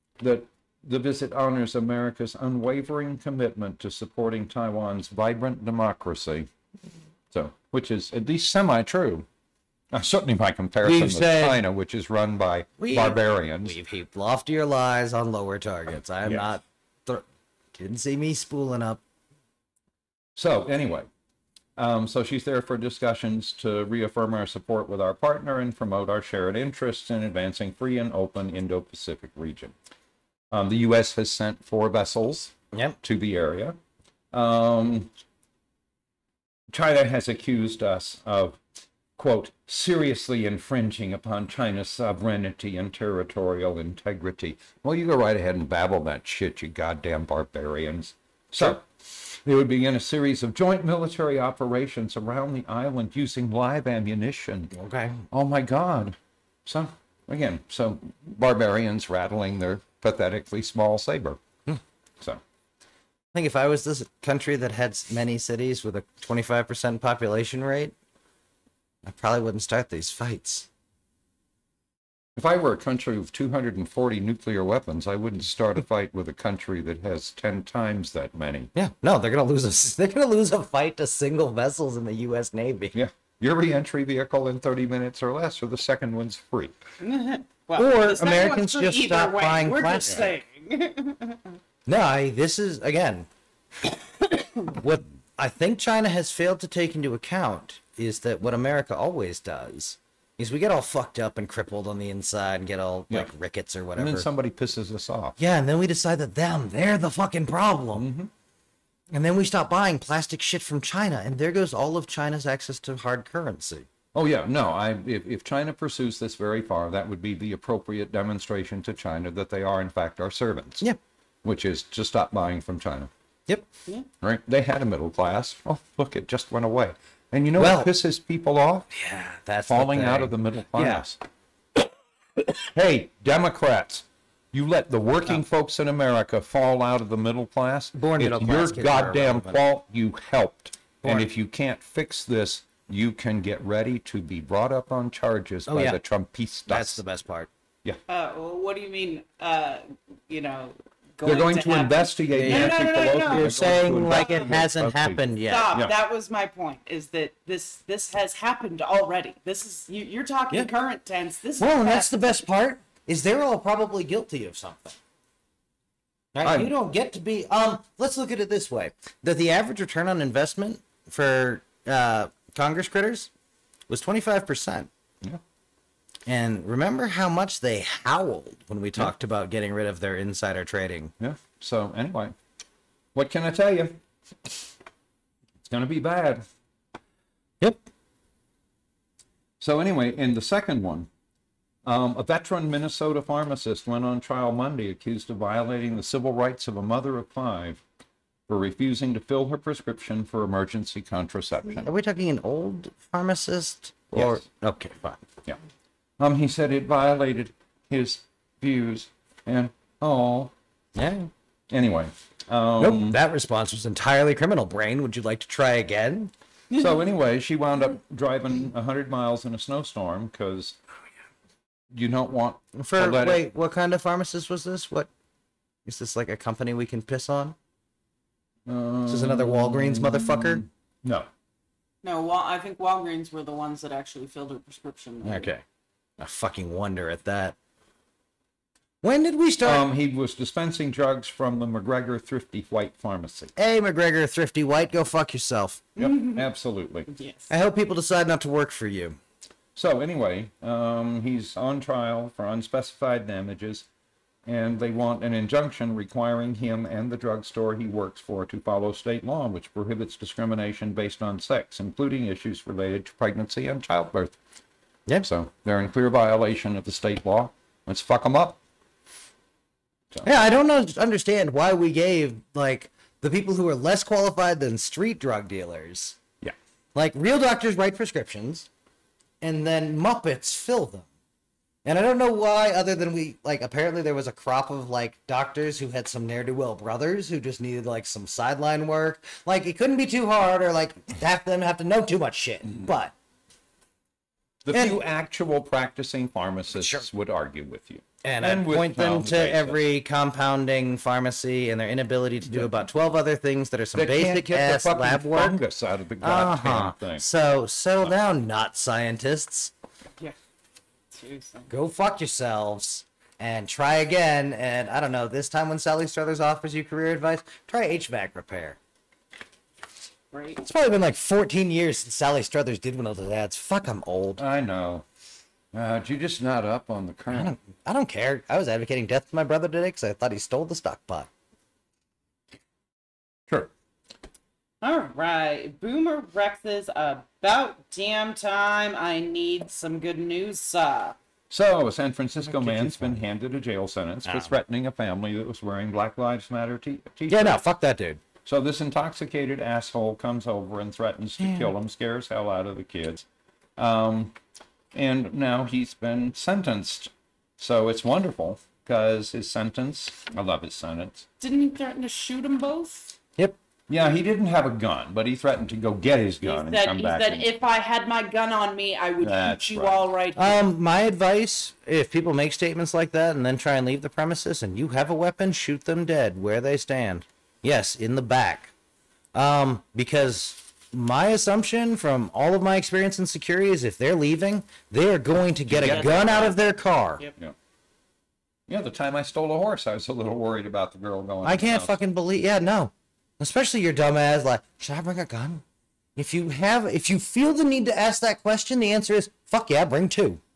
that the visit honors America's unwavering commitment to supporting Taiwan's vibrant democracy. So, which is at least semi true. certainly by comparison We've with said- China, which is run by We- barbarians. We've heaped loftier lies on lower targets. I am Yes. not. Th- didn't see me spooling up. So, anyway, um, so she's there for discussions to reaffirm our support with our partner and promote our shared interests in advancing free and open Indo Pacific region. Um, the U.S. has sent four vessels Yep. to the area. Um, China has accused us of, quote, seriously infringing upon China's sovereignty and territorial integrity. Well, you go right ahead and babble that shit, you goddamn barbarians. So, they would begin a series of joint military operations around the island using live ammunition. Okay. Oh my God. So, again, so barbarians rattling their pathetically small saber. So, I think if I was this country that had s- many cities with a 25% population rate, I probably wouldn't start these fights. if I were a country with 240 nuclear weapons, I wouldn't start a fight with a country that has 10 times that many. Yeah, no, they're gonna lose a s- they're gonna lose a fight to single vessels in the U.S. Navy. Yeah. Your reentry vehicle in 30 minutes or less, or the second one's free. Well, Or the second Americans one's true just either stop way. buying We're just plastic. saying. No, I, this is again what I think China has failed to take into account is that what America always does is we get all fucked up and crippled on the inside and get all Yeah. like rickets or And whatever. then somebody pisses us off. Yeah, and then we decide that them, they're the fucking problem. Mm-hmm. And then we stop buying plastic shit from China, and there goes all of China's access to hard currency. Oh yeah, no. I if, if China pursues this very far, that would be the appropriate demonstration to China that they are in fact our servants. Yep. Which is to stop buying from China. Yep. Right? They had a middle class. Oh look, it just went away. And you know Well- what pisses people off? Yeah, that's the Falling out of the thing. middle class. hey, Democrats. You let the working folks in America fall out of the middle class. Oh. Born it's middle your class kids are goddamn irrelevant. fault. You helped. Born- And if you can't fix this, you can get ready to be brought up on charges Oh, by yeah. the Trumpistas. That's the Oh, best part. Uh, what do you mean? Uh, you know, going They're going to, happen? investigate No, no, Nancy no, no, no. You're Pelosi. They're going You're to saying like it investigate hasn't Pelosi. happened yet. Stop. Yeah. That was my point. Is that this this has happened already? This is you, you're talking Yeah. current tense. This Well, is and that's past. the best part is they're all probably guilty of something. Right? I'm- You don't get to be. Um, let's look at it this way: that the average return on investment for uh, Congress critters was twenty five percent. Yeah. And remember how much they howled when we talked about getting rid of their insider trading. Yeah. So anyway, what can I tell you? It's going to be bad. Yep. So anyway, in the second one, um, a veteran Minnesota pharmacist went on trial Monday accused of violating the civil rights of a mother of five for refusing to fill her prescription for emergency contraception. Are we talking an old pharmacist? Or Yes. okay, fine. Yeah. Um, he said it violated his views and all. Yeah. Anyway, um, Nope. that response was entirely criminal. Brain, would you like to try again? so anyway, she wound up driving 100 miles in a snowstorm because you don't want to For let it- wait, what kind of pharmacist was this? What is this like a company we can piss on? Is this another Walgreens motherfucker? uh, no. no. Wal- I think Walgreens were the ones that actually filled her prescription. Okay. I fucking wonder at that. When did we start? Um, he was dispensing drugs from the McGregor Thrifty White Pharmacy. hey, McGregor, thrifty white, go fuck yourself. Yep, absolutely. Yes. I hope people decide not to work for you. So anyway, um, he's on trial for unspecified damages, and they want an injunction requiring him and the drugstore he works for to follow state law, which prohibits discrimination based on sex, including issues related to pregnancy and childbirth. Yep. So they're in clear violation of the state law. Let's fuck them up. Yeah, I don't know, understand why we gave like the people who are less qualified than street drug dealers, Yeah. like real doctors write prescriptions, and then Muppets fill them. And I don't know why, other than we like apparently there was a crop of like doctors who had some ne'er do well brothers who just needed like some sideline work. Like it couldn't be too hard, or like half of them have to know too much shit. But The And- few actual practicing pharmacists Sure. would argue with you. and, I with point them sound to basis. every compounding pharmacy and their inability to do about twelve other things that are some They can't basic get the ass fucking lab work. fungus out of the goddamn Uh-huh. thing. So settle down, not scientists. Yeah. Seriously. Go fuck yourselves and try again. And I don't know, this time when Sally Struthers offers you career advice, try HVAC repair. Great. It's probably been like 14 years since Sally Struthers did one of those ads. Fuck, I'm old. I know. Uh, you're just not up on the I current. don't, I don't care. I was advocating death for my brother today because I thought he stole the stock pot. Sure. All right, Boomer Rex's about damn time. I need some good news, sir. So, a San Francisco What did you man's been find? handed a jail sentence Oh. for threatening a family that was wearing Black Lives Matter t- t-shirts. Yeah, no, fuck that dude. So this intoxicated asshole comes over and threatens to kill him, scares hell out of the kids. Um, and now he's been sentenced. So it's wonderful because his sentence, I love his sentence. Didn't he threaten to shoot them both? Yep. Yeah, he didn't have a gun, but he threatened to go get his He gun and said, come he back. said and- if I had my gun on me, I would That's shoot you right. all right here. Um, my advice: if people make statements like that and then try and leave the premises, and you have a weapon, shoot them dead where they stand. Yes, in the back. Um, because my assumption from all of my experience in security is if they're leaving, they are going to get a Yes. gun out of their car. Yep. yeah. yeah, the time I stole a horse, I was a little worried about the girl going. I can't out. fucking believe. Yeah, no. Especially your dumbass. Like, should I bring a gun? If you have, if you feel the need to ask that question, the answer is fuck yeah, bring two.